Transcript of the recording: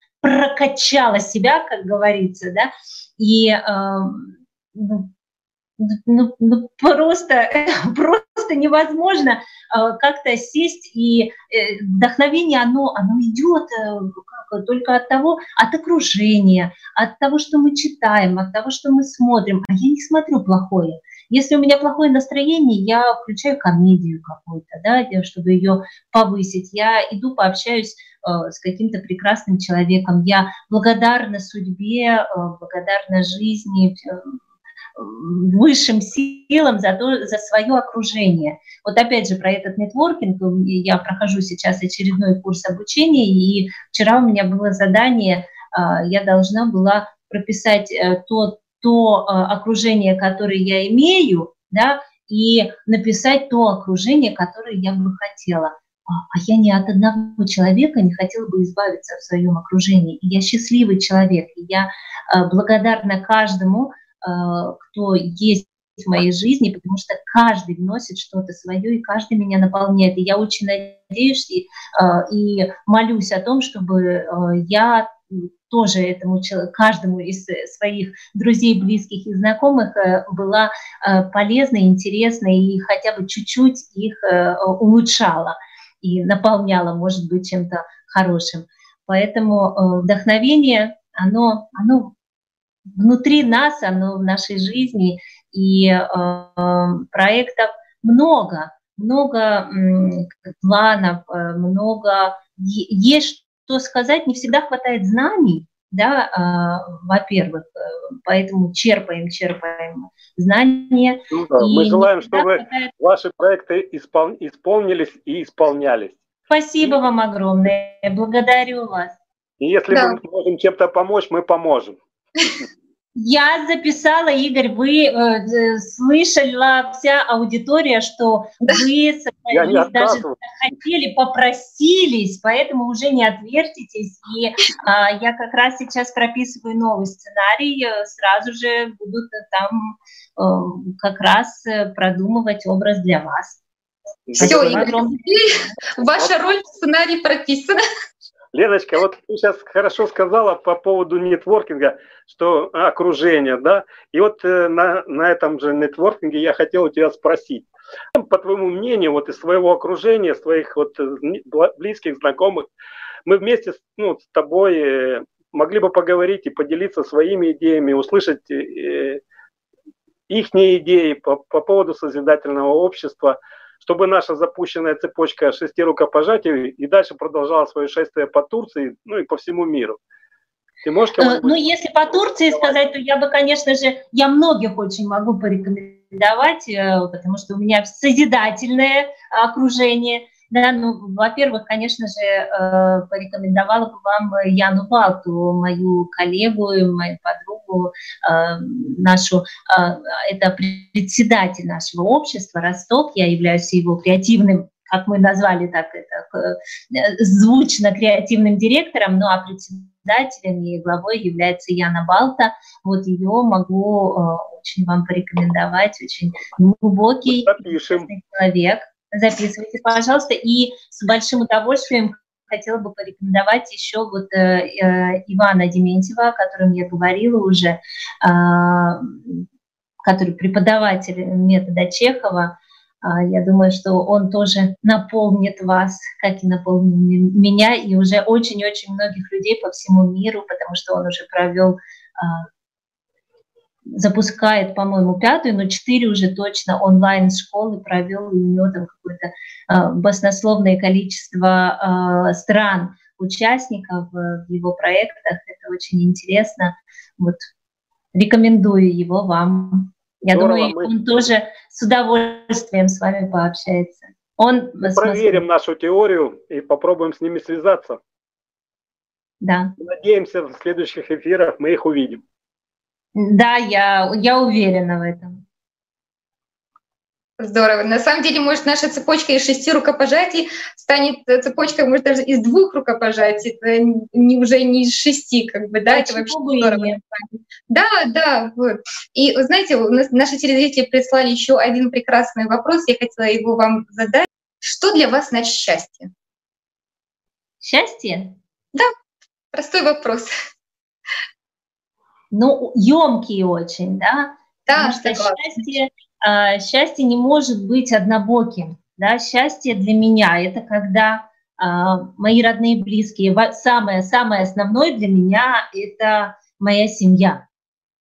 прокачала себя, как говорится, да, и э, ну, ну, ну, просто, просто невозможно э, как-то сесть и э, вдохновение, оно, оно идет э, как, только от того, от окружения, от того, что мы читаем, от того, что мы смотрим. А я не смотрю плохое. Если у меня плохое настроение, я включаю комедию какую-то, да, чтобы ее повысить. Я иду пообщаюсь э, с каким-то прекрасным человеком. Я благодарна судьбе, э, благодарна жизни, э, высшим силам за, то, за свое окружение. Вот опять же про этот нетворкинг, я прохожу сейчас очередной курс обучения, и вчера у меня было задание, а, я должна была прописать э, то, то а, окружение, которое я имею, да, и написать то окружение, которое я бы хотела. А, а я ни от одного человека не хотела бы избавиться в своем окружении. Я счастливый человек, и я благодарна каждому, Э, кто есть в моей жизни, потому что каждый вносит что-то свое, и каждый меня наполняет. И я очень надеюсь и, э, и молюсь о том, чтобы э, я тоже этому каждому из своих друзей, близких и знакомых была полезна, интересна и хотя бы чуть-чуть их улучшала и наполняла, может быть, чем-то хорошим. Поэтому вдохновение, оно, оно внутри нас, оно в нашей жизни, и э, проектов много, много э, планов, много, есть что сказать, не всегда хватает знаний, да, а, во-первых, э, поэтому черпаем, черпаем знания. Ну, да. Мы желаем, чтобы хватает... ваши проекты испол... исполнились и исполнялись. Спасибо и... вам огромное, благодарю вас. И если да. мы можем чем-то помочь, мы поможем. Я записала, Игорь, вы э, слышала вся аудитория, что вы собрались, даже хотели, попросились, поэтому уже не отвертитесь. И э, я как раз сейчас прописываю новый сценарий, э, сразу же будут там э, как раз э, продумывать образ для вас. Все, Игорь, ваша роль в сценарии прописана. Леночка, вот ты сейчас хорошо сказала по поводу нетворкинга, что окружение, да, и вот э, на, на этом же нетворкинге я хотел у тебя спросить, по твоему мнению, вот из своего окружения, своих вот э, близких, знакомых, мы вместе ну, с тобой э, могли бы поговорить и поделиться своими идеями, услышать их идеи по, по поводу созидательного общества – чтобы наша запущенная цепочка шести рукопожатий и дальше продолжала свое шествие по Турции, ну и по всему миру. Ты можешь э, Ну, если по Турции сказать, то я бы, конечно же, я многих очень могу порекомендовать, э, потому что у меня созидательное окружение – да, ну, во-первых, конечно же, э, порекомендовала бы вам Яну Балту, мою коллегу мою подругу, э, нашу, э, это председатель нашего общества Ростов, я являюсь его креативным как мы назвали так это, звучно креативным директором, ну а председателем и главой является Яна Балта. Вот ее могу очень вам порекомендовать, очень глубокий человек записывайте, пожалуйста. И с большим удовольствием хотела бы порекомендовать еще вот э, э, Ивана Дементьева, о котором я говорила уже, э, который преподаватель метода Чехова. Э, я думаю, что он тоже наполнит вас, как и наполнил меня, и уже очень-очень многих людей по всему миру, потому что он уже провел запускает, по-моему, пятую, но четыре уже точно онлайн-школы провел, и у него там какое-то э, баснословное количество э, стран участников в его проектах. Это очень интересно. Вот рекомендую его вам. Я Здорово, думаю, мы... он тоже с удовольствием с вами пообщается. Он мы проверим нашу теорию и попробуем с ними связаться. Да. Надеемся, в следующих эфирах мы их увидим. Да, я, я уверена в этом. Здорово. На самом деле, может, наша цепочка из шести рукопожатий станет цепочкой, может, даже из двух рукопожатий. Это не, уже не из шести, как бы, да, а это вообще здорово. Да, да, вот. И, знаете, у нас наши телезрители прислали еще один прекрасный вопрос, я хотела его вам задать. Что для вас значит счастье? Счастье? Да, простой вопрос ну, емкие очень, да, да потому что счастье, э, счастье не может быть однобоким, да, счастье для меня это когда э, мои родные близкие, самое, самое основное для меня это моя семья.